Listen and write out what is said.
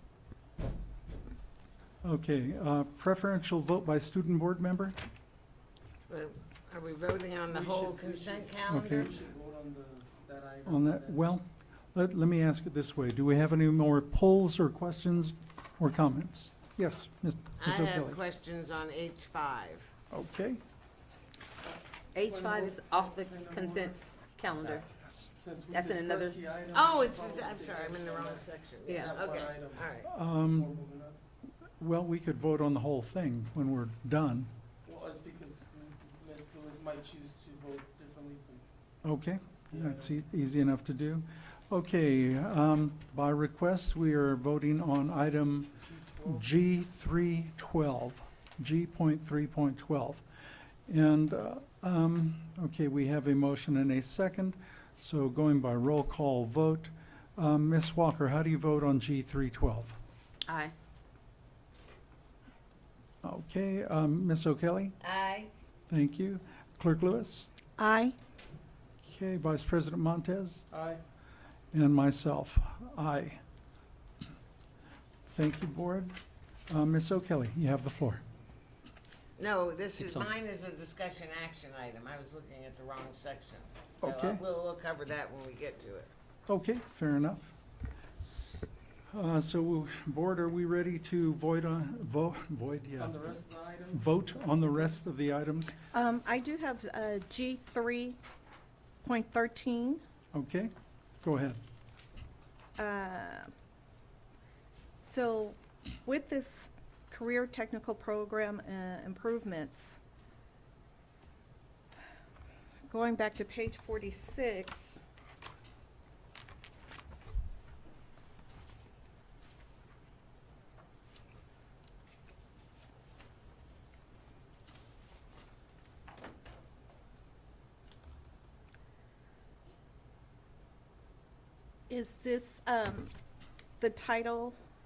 Okay, uh, preferential vote by student board member? Well, Are we voting on the We whole should- we should- consent Okay. calendar? We should vote on the, that item. On that, then. well, let, let me ask it this way. Do we have any more polls or questions or comments? Yes, Ms. I Ms. have O'Kelly. questions on H five. Okay, H five is off the consent calendar. yes. Since we That's in discussed another- the item, Oh, it's, probably I'm sorry, I'm in the wrong section. Yeah. That one Okay, item. all right. before Um, moving on. well, we could vote on the whole thing when we're done. Well, it's because Ms. Lewis might choose to vote differently since. Okay, Yeah. that's e- easy enough to do. Okay, um, by request, we are voting on item G three twelve, G point three point twelve. And, uh, um, okay, we have a motion and a second, so going by roll call vote. Um, Ms. Walker, how do you vote on G three twelve? Aye. Okay, um, Ms. O'Kelly, Aye. thank you. Clerk Lewis? Aye. Okay, Vice President Montez? Aye. And myself, aye. Thank you, Board. Uh, Ms. O'Kelly, you have the floor. No, this is, Six on. mine is a discussion action item. I was looking at the wrong section. So uh, Okay. we'll, we'll cover that when we get to it. Okay, fair enough. Uh, So, Board, are we ready to void, on- vo- void, yeah, On the rest of the items, vote on the rest of the items? Um, I do have, uh, G three point thirteen, Okay, go ahead. uh, so with this career technical program, uh, improvements, going back to page forty-six, is this, um, the title